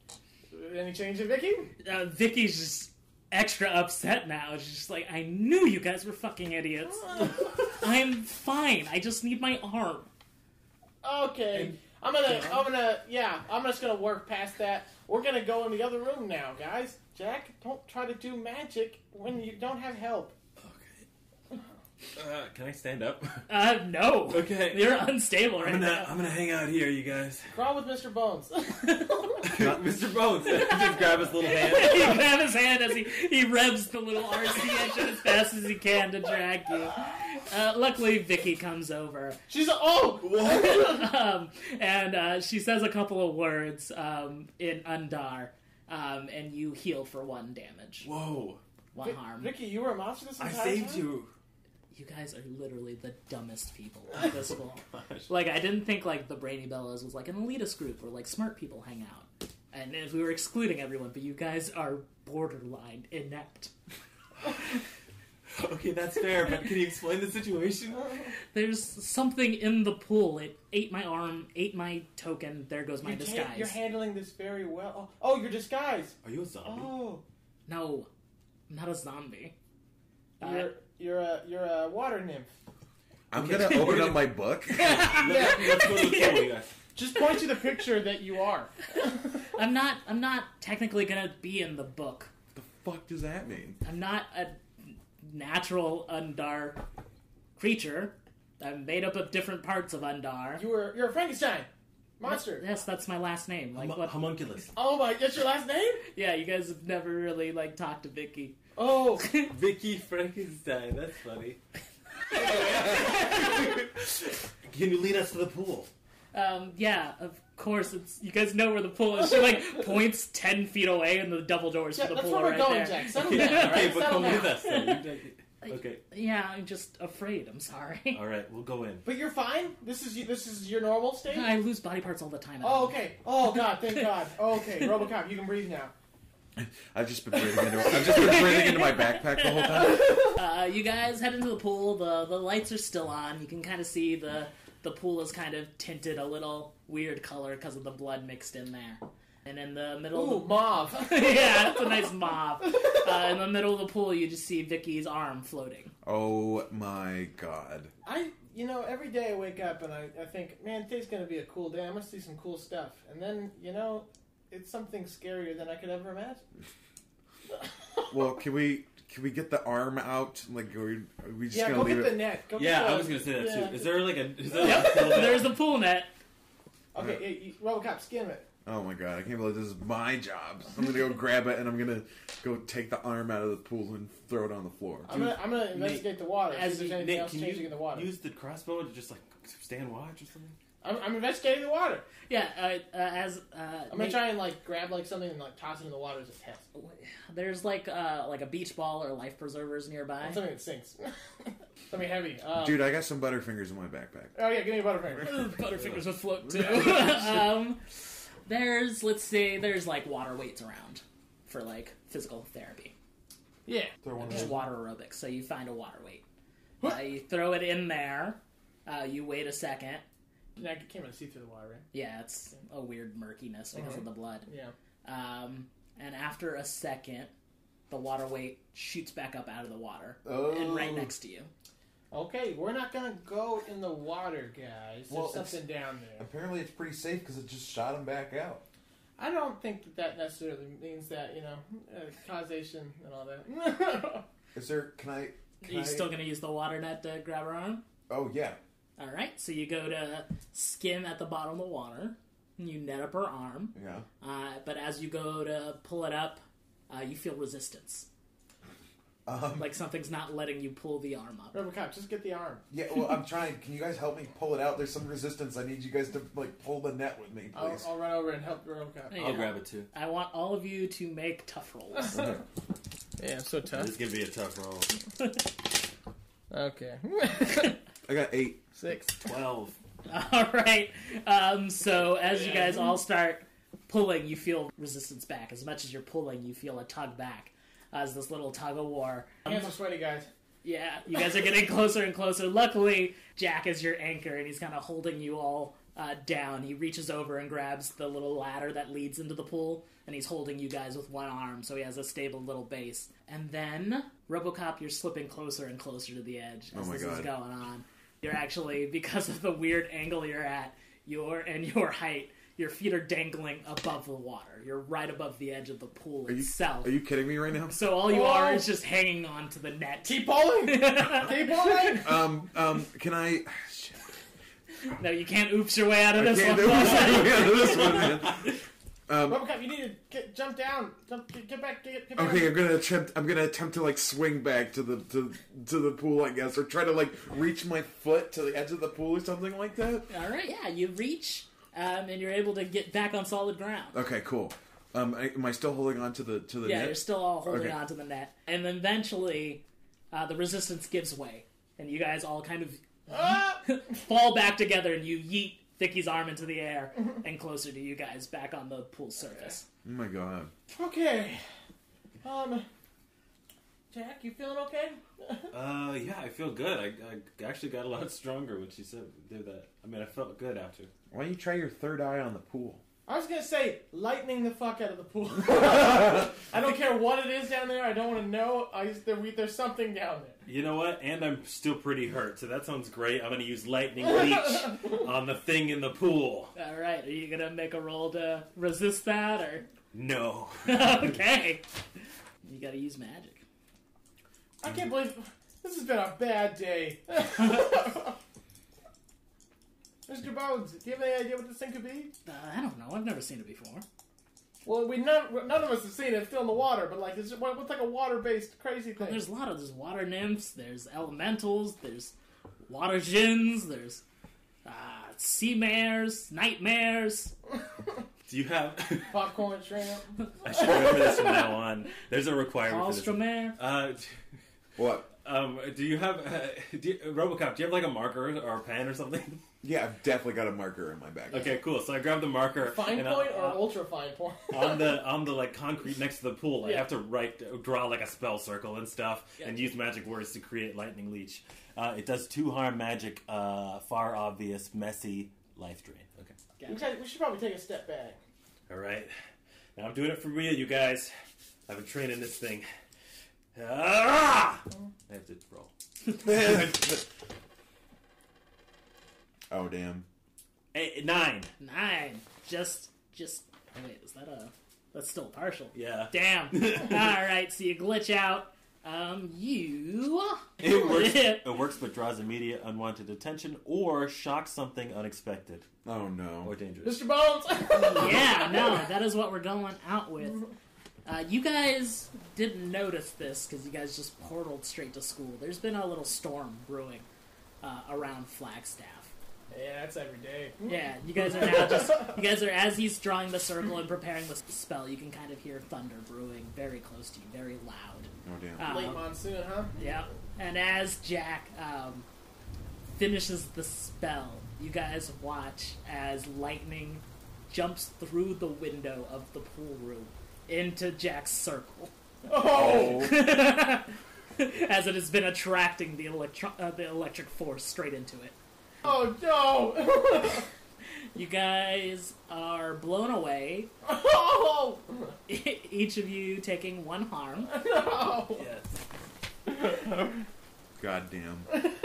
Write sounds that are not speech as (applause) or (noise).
Any change in Vicky? (laughs) uh, Vicky's just extra upset now. She's just like, I knew you guys were fucking idiots. I'm fine. I just need my arm. Okay. I'm gonna, I'm gonna, yeah, I'm just gonna work past that. We're gonna go in the other room now, guys. Jack, don't try to do magic when you don't have help. Okay. Uh, can I stand up? Uh, no. (laughs) Okay. (laughs) You're unstable right I'm gonna now. I'm gonna hang out here, you (laughs) guys. Crawl with Mr. Bones. (laughs) Mr. Bones, (laughs) just grab his little hand. (laughs) you grab his hand as he, he revs the little RC engine as fast as he can to drag you. Uh, luckily, Vicky comes over. (laughs) She's oh, (laughs) um, and uh, she says a couple of words um, in Undar, um, and you heal for one damage, Whoa! one harm. Vicky, you were a monster this I entire saved time? you. You guys are literally the dumbest people at (laughs) this school. like, I didn't think like the Brainy Bellas was like an elitist group where like smart people hang out, and if we were excluding everyone, but you guys are borderline inept. Okay, that's fair. But can you explain the situation? There's something in the pool. It ate my arm, ate my token. There goes my You can't- disguise. You're handling this very well. Oh, oh, your disguise. Are you a zombie? Oh, no, I'm not a zombie. Uh, you're you're a you're a water nymph. I'm Okay. gonna open up my (laughs) book. Let, us go to the table, you guys. Just point to the picture that you are. I'm not. I'm not technically gonna be in the book. Fuck does that mean? I'm not a natural Undar creature. I'm made up of different parts of Undar. You were you're a Frankenstein monster. Yes, that's my last name. Like, Hum- what? homunculus. Oh my, that's your last name? Yeah, you guys have never really like talked to Vicky. (laughs) Oh, Vicky Frankenstein. That's funny. (laughs) Can you lead us to the pool? Um, yeah, of course. It's you guys know where the pool is. She (laughs) like points ten feet away, and the double doors yeah, to the that's pool are where right we're going, there. (laughs) Jack. Settle Okay, down. all okay right? but Settle come down. with us. Then. Okay, Yeah, I'm just afraid. I'm sorry. all right, we'll go in. But you're fine. This is this is your normal (laughs) state. I lose body parts all the time. Oh, okay. Oh, God, thank God. (laughs) Okay, Robocop, you can breathe now. I've just been breathing into I've just been breathing into my backpack the whole time. Uh, you guys head into the pool. the The lights are still on. You can kind of see the the pool is kind of tinted a little weird color because of the blood mixed in there. And in the middle, of the Ooh, mauve. (laughs) yeah, it's a nice mop. Uh, in the middle of the pool, you just see Vicky's arm floating. Oh my god. I, you know, every day I wake up and I, I think, man, today's going to be a cool day. I'm going to see some cool stuff. And then, you know, it's something scarier than I could ever imagine. Well, can we can we get the arm out? Like, are we, are we just yeah, gonna go leave get it? the net. Go Yeah, get the, I was gonna say that yeah. too. Is there like a? Is (laughs) there Yep, like a there's the pool net. Okay, yeah, you, RoboCop, skim it. oh my god, I can't believe this is my job. I'm gonna go grab it and I'm gonna go take the arm out of the pool and throw it on the floor. I'm gonna, I'm gonna investigate the water. see as if there's you- anything Nate, else can changing you in the water. use the crossbow to just like stand watch or something? I'm, I'm investigating the water. Yeah, uh, uh, as uh, I'm Nate- gonna try and like grab like something and like toss it in the water as a test. there's like uh, like a beach ball or life preservers nearby. Something that sinks. (laughs) something heavy. Um, Dude, I got some butterfingers in my backpack. Oh yeah, give me a butterfinger. Ooh, Butterfingers would float too. (laughs) um, there's let's see, there's like water weights around for like physical therapy, Yeah. just water aerobics. So you find a water weight, uh, you throw it in there, uh, you wait a second. Yeah, I can't even see through the water. Right? Yeah, it's a weird murkiness because of the blood. Yeah. Um, and after a second, the water weight shoots back up out of the water Oh, and right next to you. Okay, we're not gonna go in the water, guys. There's Well, it's- something down there. Apparently, it's pretty safe because it just shot him back out. I don't think that that necessarily means that you know uh, causation and all that. (laughs) Is there? Can I? Are Can you I- still gonna use the water net to grab her arm? Oh yeah. All right, so you go to skim at the bottom of the water. and You net up her arm, Yeah. uh, but as you go to pull it up, uh, you feel resistance. Um, Like something's not letting you pull the arm up. RoboCop, just get the arm. yeah. Well, I'm trying. Can you guys help me pull it out? There's some resistance. I need you guys to like pull the net with me, Oh, I'll, please. I'll run over and help RoboCop. Yeah. I'll grab it too. I want all of you to make tough (laughs) rolls. Yeah, so This tough. is gonna be a tough roll. Okay. I got eight. Six. Twelve. (laughs) all right, um, so as you guys all start pulling, you feel resistance back. As much as you're pulling, you feel a tug back. As this little tug of war. Hands are sweaty, guys. Yeah, you guys are getting (laughs) closer and closer. Luckily, Jack is your anchor, and he's kind of holding you all uh, down. He reaches over and grabs the little ladder that leads into the pool, and he's holding you guys with one arm, so he has a stable little base. And then, Robocop, you're slipping closer and closer to the edge as Oh my this is God. going on. You're actually, because of the weird angle you're at, your and your height, your feet are dangling above the water. You're right above the edge of the pool Are you? itself. Are you kidding me (laughs) right now? so all you are Whoa. is just hanging on to the net. Keep pulling. Keep pulling. Um. Um. Can I? Shit. No, you can't oops your way out of I this can't do one. this one. (laughs) Yeah, do this one, man. RoboCop, you need to get, jump down. Jump, get, get back. Get, get back. Okay, I'm gonna attempt. I'm gonna attempt to like swing back to the to to the pool, I guess, or try to like reach my foot to the edge of the pool or something like that. (laughs) All right, yeah, you reach, um, and you're able to get back on solid ground. Okay, cool. Um, I, am I still holding on to the to the yeah, net? you're still all holding Okay. on to the net, and then eventually, uh, the resistance gives way, and you guys all kind of (laughs) Ah! fall back together, and you yeet Vicky's arm into the air and closer to you guys back on the pool surface. oh my god. Okay. Um, Jack, you feeling okay? Uh, yeah, I feel good. I, I actually got a lot stronger when she said did that. I mean, I felt good after. Why don't you try your third eye on the pool? I was gonna say lightning the fuck out of the (laughs) pool. I don't care what it is down there. I don't want to know. I just, there, we, there's something down there. You know what? And I'm still pretty hurt, so that sounds great. I'm gonna use lightning (laughs) leech on the thing in the pool. All right, are you gonna make a roll to resist that, or (laughs) No. okay? You gotta use magic. I can't believe this has been a bad day. (laughs) Mr. Bones, do you have any idea what this thing could be? Uh, I don't know. I've never seen it before. Well, we none, none of us have seen it. It's still in the water, but like, it's just, what's like a water-based crazy thing? There's a lot of there's water nymphs, there's elementals, there's water djinns, there's uh, sea mares, nightmares. Do you have? popcorn shrimp. I should remember this from now on. There's a requirement for this. Alstromare. Uh, What? um, do you have? Uh, do you, RoboCop, do you have like a marker or a pen or something? (laughs) Yeah, I've definitely got a marker in my back. Okay, cool. So I grab the marker. Fine and point I, or ultra fine (laughs) point? on the on the like concrete next to the pool, I Yeah. have to write draw like a spell circle and stuff, and use magic words to create lightning leech. Uh, it does two harm magic, uh, far obvious, messy life drain. Okay, We should, we should probably take a step back. all right. Now I'm doing it for real, you guys. I've been training this thing. Ah! I have to roll. (laughs) Oh damn. Eight, nine. Nine. Just just oh wait, is that a That's still partial. (laughs) Yeah. Damn. All right, so you glitch out. Um, you. (laughs) It works. it works, but draws immediate unwanted attention or shocks something unexpected Oh no. or dangerous. Mr. Bones. yeah, no, that is what we're going out with. Uh, you guys didn't notice this because you guys just portaled straight to school. There's been a little storm brewing uh, around Flagstaff. (laughs) yeah, that's every day. Yeah, you guys are now just you guys are as he's drawing the circle and preparing the s- spell. You can kind of hear thunder brewing very close to you, very loud. Oh damn. Um, Late monsoon, huh? Yeah. And as Jack um, finishes the spell, you guys watch as lightning jumps through the window of the pool room into Jack's circle. (laughs) Oh, as it has been attracting the, electro- uh, the electric force straight into it. oh no! (laughs) You guys are blown away, (laughs) oh each of you taking one harm, no! Yes. God damn.